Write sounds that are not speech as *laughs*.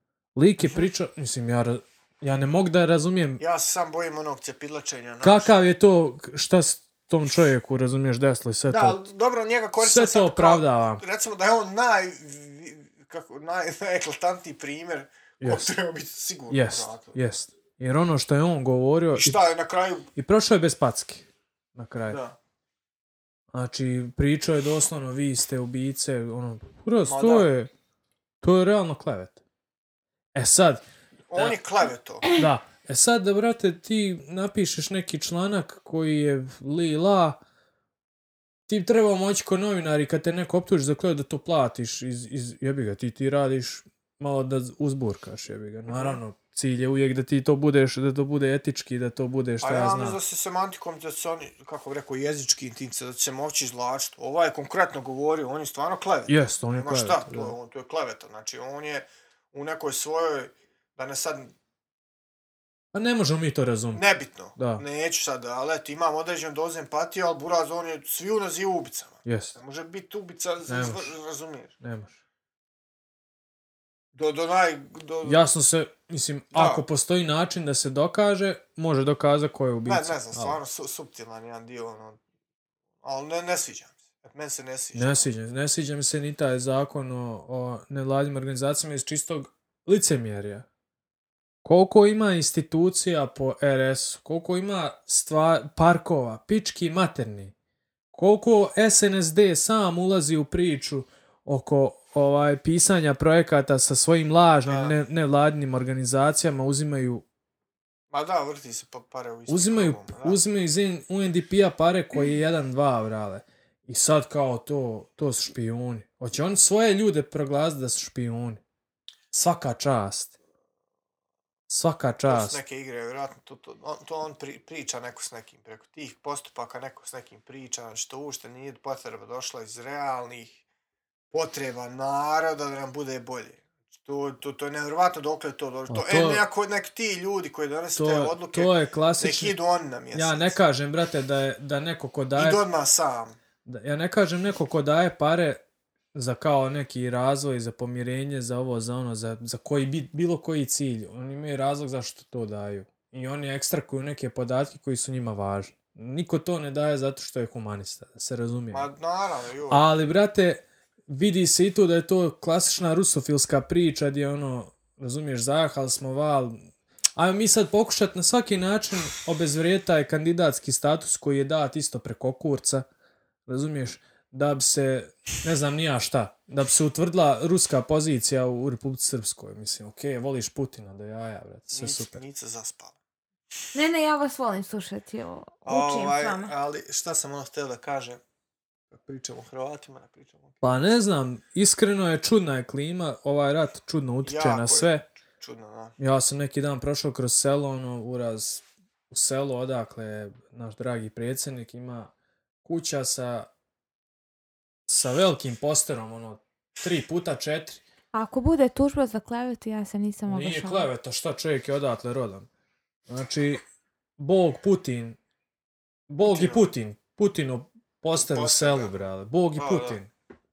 Lik je pričao... Mislim, ja, ra- ja ne mogu da razumijem ja se sam bojim onog cepidlačenja. znaš. kakav je to... Šta s tom čovjeku, razumiješ, desilo i sve Da, to. ali dobro, njega koriste Sve to sad kao- opravdavam. Recimo da je on naj, kako, naj, *laughs* najeklatantniji primjer yes. Jest. ko treba biti sigurno Jest, u zatvoru. jest. Jer ono što je on govorio... I šta je na kraju, I, i prošao je bez packe. Na kraju. da. Znači, pričao je doslovno, vi ste ubice, ono, kuras, Ma to da. je, to je realno klevet. E sad, On je kleveto. da, e sad da, brate, ti napišeš neki članak koji je li la, ti bi trebao moći ko novinar i kad te neko optuži za klevet da to platiš iz, iz jebi ga, ti, ti radiš malo da z- uzburkaš, jebi ga. Naravno, cilj je uvijek da ti to budeš, da to bude etički, da to bude šta A ja, ja mislim znam. da se semantikom, da se oni, kako bi rekao, jezički intimce, da će se moći izlačiti. Ovaj je konkretno govorio, on je stvarno klevet. Jest, on je Nema klevet. šta, to, da. je- on, to je kleveta. Znači, on je u nekoj svojoj, da ne sad, A ne možemo mi to razumjeti. nebitno. Da. Neću sad, ali eto, imam određen dozu empatije, ali Buraz, on je svi u nazivu ubicama. Jest, Ne može biti ubica, z- Ne z- može. razumiješ? ne može. Do, do naj... Do, Jasno se, mislim, Da. da. ako postoji način da se dokaže, može dokaza ko je ne, ubica. ne znam, stvarno su, suptilan jedan dio, ono, ali ne, ne sviđa mi se. Meni se ne sviđa. Ne sviđa, ne sviđa mi se ni taj zakon o, o nevladnim organizacijama iz čistog licemjerja. Koliko ima institucija po RS, koliko ima stva, parkova, pički i materni, koliko SNSD sam ulazi u priču oko ovaj pisanja projekata sa svojim Da. lažnim ne, nevladnim organizacijama uzimaju Ma da, vrti se pa pare u istim Uzimaju, krugom, da. uzimaju iz N- UNDP-a pare koji je 1-2, vrale. I sad kao to, to su špijuni. Hoće oni svoje ljude proglasiti da su špijuni. Svaka čast. Svaka To su čast. neke igre, vjerojatno, to, to, on, to on pri, priča neko s nekim, preko tih postupaka neko s nekim priča, znači to ušte nije potreba došla iz realnih potreba naroda da nam bude bolje. Znači To, to, to je nevjerovatno dokle je to došlo. A To, to- to, e, ako neki ti ljudi koji donose To, te je- odluke, to je nek klasični... idu oni na mjesec. Ja ne kažem, brate, da, je, da neko ko daje... Idu odmah sam. Da, ja ne kažem neko ko daje pare za kao neki razvoj, za pomirenje, za ovo, za ono, za, za koji bi, bilo koji cilj. Oni imaju razlog zašto to daju. I oni ekstrakuju neke podatke koji su njima važni. Niko to ne daje zato što je humanista, da se razumije. Ma naravno, ju. Ali, brate, vidi se i to da je to klasična rusofilska priča gdje ono, razumiješ, zahal smo val, ajmo mi sad pokušat na svaki način obezvrijeti taj kandidatski status koji je dat isto preko kurca, razumiješ, da bi se, ne znam nija šta, da bi se utvrdila ruska pozicija u, u Republici Srpskoj, mislim, okej, voliš Putina, do jaja, brate, sve super. Nic se zaspala. Ne, ne, ja vas volim slušati. o- Učim Ovaj, s vama. ali šta sam ono htio da kažem? Kad pričamo o Hrvatima, ne pričamo o Pa ne znam, iskreno je čudna je klima, ovaj rat čudno utiče Jako je. na sve. čudno, da. Ja sam neki dan prošao kroz selo, ono, uraz, u selu odakle je naš dragi predsjednik ima kuća sa, sa velikim posterom, ono, tri puta četiri. Ako bude tužba za klevetu, ja se nisam oglašala. Nije kleveta, šta čovjek je odatle rodan. Znači, Bog Putin, Bog i Putin, Putinu poster u Poster, selu, da. brale. Bog i ono. Pa, Da, Putin.